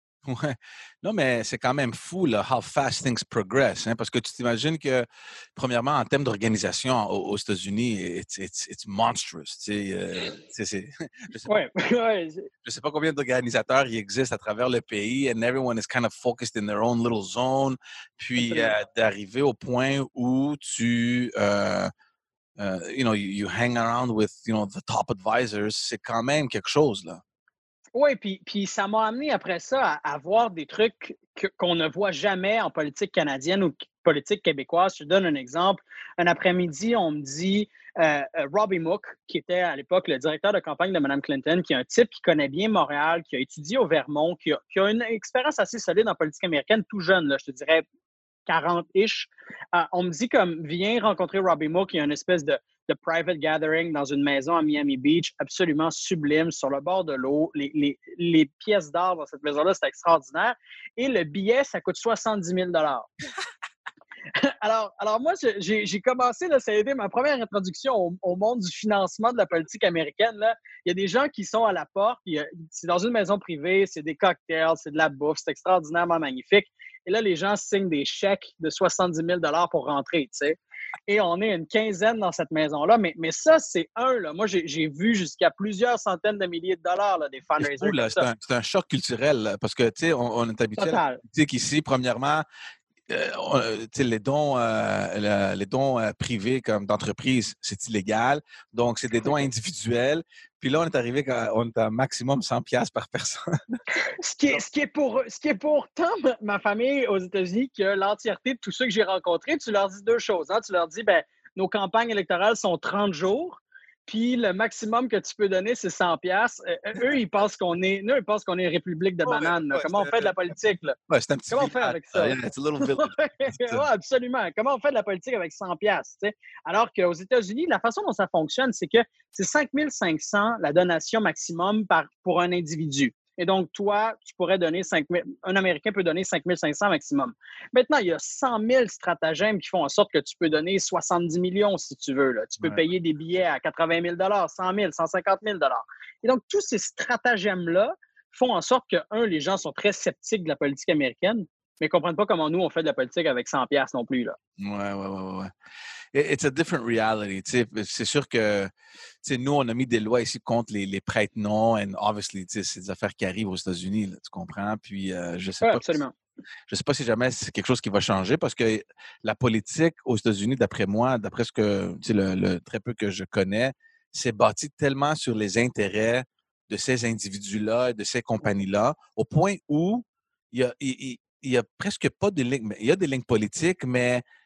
Ouais. Non, mais c'est quand même fou, là, how fast things progress. Hein, parce que tu t'imagines que, premièrement, en termes d'organisation aux, États-Unis, it's, it's, it's, monstrous. Euh, je ne sais, ouais, sais, pas combien d'organisateurs il existe à travers le pays, and everyone is kind of focused in their own little zone. Puis euh, d'arriver au point où tu. Euh, you know, you, you, hang around with, you know, the top advisors, c'est quand même quelque chose, là. Oui, puis, puis ça m'a amené après ça à, voir des trucs qu'on ne voit jamais en politique canadienne ou politique québécoise. Je te donne un exemple. Un après-midi, on me dit euh, euh, Robbie Mook, qui était à l'époque le directeur de campagne de Mme Clinton, qui est un type qui connaît bien Montréal, qui a étudié au Vermont, qui a, une expérience assez solide en politique américaine, tout jeune, là, je te dirais 40-ish. Euh, on me dit comme, viens rencontrer Robbie Mook, qui a une espèce de de private gathering dans une maison à Miami Beach, absolument sublime, sur le bord de l'eau. Les, pièces d'art dans cette maison-là, c'est extraordinaire. Et le billet, ça coûte 70 000 alors, alors, moi, j'ai commencé, là, ça a été ma première introduction au, monde du financement de la politique américaine. Là. Il y a des gens qui sont à la porte, c'est dans une maison privée, c'est des cocktails, c'est de la bouffe, c'est extraordinairement magnifique. Et là, les gens signent des chèques de 70 000 pour rentrer, tu sais et on est une quinzaine dans cette maison-là. Mais, mais ça, c'est un. Là. Moi, j'ai vu jusqu'à plusieurs centaines de milliers de dollars là, des fundraisers. C'est un, choc culturel parce que, tu sais, on, est habitué à qu'ici, premièrement, euh, euh, les dons, euh, les dons privés comme d'entreprise, c'est illégal. Donc, c'est des dons individuels. Puis là, on est arrivé à, on est à maximum 100 pièces par personne. ce, qui est, ce, pour, ce qui est pour tant ma famille aux États-Unis que l'entièreté de tous ceux que j'ai rencontrés, tu leur dis deux choses. Hein. Tu leur dis, ben, nos campagnes électorales sont 30 jours puis le maximum que tu peux donner, c'est 100 pièces. Euh, euh, eux, ils pensent qu'on est, nous, ils pensent qu'on est une république de bananes. Comment on fait de la politique là? c'est un petit Comment on fait avec ça? Absolument. Comment on fait de la politique avec 100 pièces Alors qu'aux États-Unis, la façon dont ça fonctionne, c'est que c'est 5500 la donation maximum par, pour un individu. Et donc, toi, tu pourrais donner 5 000, un Américain peut donner 5 500 maximum. Maintenant, il y a 100 000 stratagèmes qui font en sorte que tu peux donner 70 millions si tu veux. Là. Tu peux payer des billets à 80 000 100 000 150 000 Et donc, tous ces stratagèmes-là font en sorte que, un, les gens sont très sceptiques de la politique américaine, mais ne comprennent pas comment nous, on fait de la politique avec 100 pièces non plus. Là. Ouais, ouais, ouais, ouais. It's a different reality. C'est sûr que nous, on a mis des lois ici contre les, les prêtres non, and obviously, c'est des affaires qui arrivent aux États-Unis, tu comprends? Puis euh, je sais pas. Absolument. Je ne sais pas si jamais c'est quelque chose qui va changer parce que la politique aux États-Unis, d'après moi, d'après ce que le, le, très peu que je connais, c'est bâti tellement sur les intérêts de ces individus-là, de ces compagnies-là, au point où il y a, il, il y a presque pas de lignes. Il y a des lignes politiques, mais